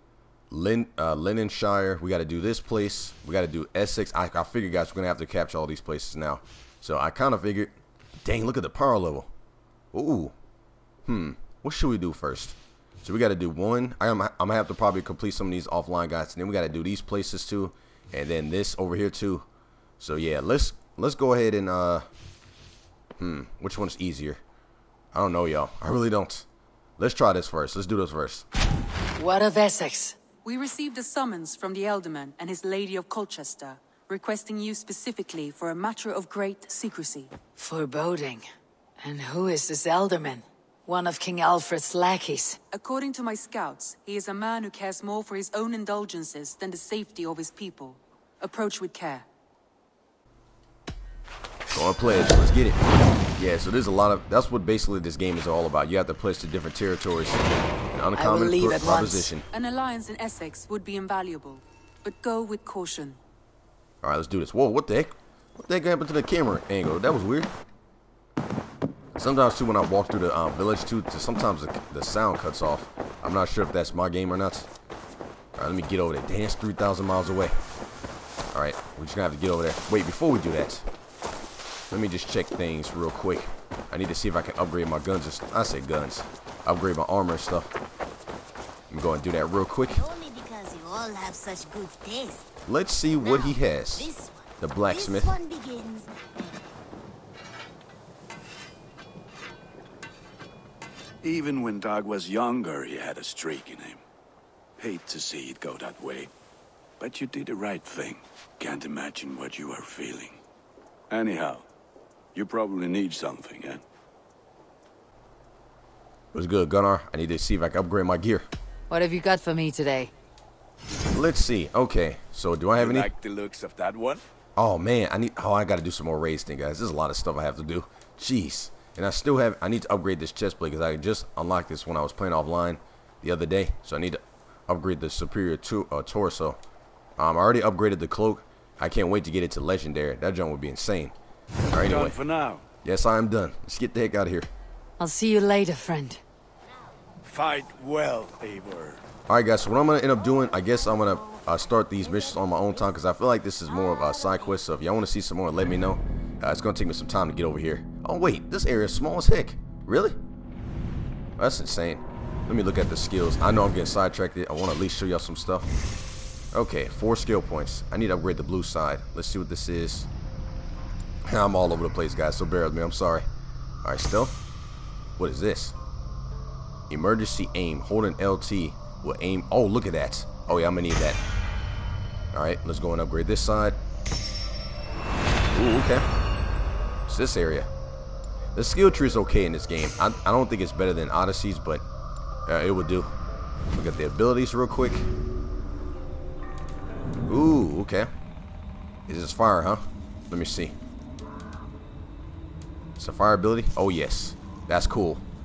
Lin, uh, Linenshire. We got to do this place. We got to do Essex. I, I figured, guys, we're gonna have to capture all these places now. So I kind of figured. Dang, look at the power level. Ooh. Hmm. What should we do first? So we got to do one. I'm, I'm gonna have to probably complete some of these offline guys, and then we got to do these places too, and then this over here too. So yeah, let's let's go ahead and uh. Hmm. Which one's easier? I don't know, y'all. I really don't. Let's try this first. Let's do this first. What of Essex? We received a summons from the Ealdorman and his Lady of Colchester, requesting you specifically for a matter of great secrecy. Foreboding. And who is this Ealdorman? One of King Alfred's lackeys. According to my scouts, he is a man who cares more for his own indulgences than the safety of his people. Approach with care. Go on, pledge. Let's get it. Yeah, so there's a lot of. That's what basically this game is all about. You have to pledge to different territories. An uncommon leave pro- at once. proposition. An alliance in Essex would be invaluable, but go with caution. All right, let's do this. Whoa, what the heck? What the heck happened to the camera angle? That was weird. Sometimes too, when I walk through the um, village too, to sometimes the, the sound cuts off. I'm not sure if that's my game or not. All right, let me get over there. Dance 3,000 miles away. All right, we're just gonna have to get over there. Wait, before we do that, let me just check things real quick. I need to see if I can upgrade my guns. Just, I say guns. Upgrade my armor and stuff. I'm going to do that real quick. Only because you all have such good taste. Let's see what he has. This one. The blacksmith. This one begins. Even when Dag was younger, he had a streak in him. Hate to see it go that way. But you did the right thing. Can't imagine what you are feeling. Anyhow, you probably need something, eh? What's good, Gunnar? I need to see if I can upgrade my gear. What have you got for me today? Let's see. Okay, so do I have You any? like the looks of that one? Oh man, I need. Oh, I got to do some more raids thing, guys. There's a lot of stuff I have to do. Jeez, and I still have. I need to upgrade this chest plate because I just unlocked this when I was playing offline the other day. So I need to upgrade the superior to, uh, torso. Um, I already upgraded the cloak. I can't wait to get it to legendary. That jump would be insane. All right, Done anyway. for now. Yes, I am done. Let's get the heck out of here. I'll see you later, friend. Fight well, Eivor. All right, guys. So what I'm gonna end up doing, I guess I'm gonna uh, start these missions on my own time because I feel like this is more of a side quest. So if y'all want to see some more, let me know. Uh, it's gonna take me some time to get over here. Oh wait, this area is small as heck. Really? That's insane. Let me look at the skills. I know I'm getting sidetracked. I want to at least show y'all some stuff. Okay, four skill points. I need to upgrade the blue side. Let's see what this is. I'm all over the place, guys. So bear with me. I'm sorry. All right, stealth. What is this? Emergency aim. Holding LT will aim. Oh, look at that. Oh, yeah, I'm going to need that. All right, let's go and upgrade this side. Ooh, okay. It's this area. The skill tree is okay in this game. I, I don't think it's better than Odyssey's, but uh, it would do. Look at the abilities real quick. Ooh, okay. Is this fire, huh? Let me see. A fire ability? Oh, yes. That's cool.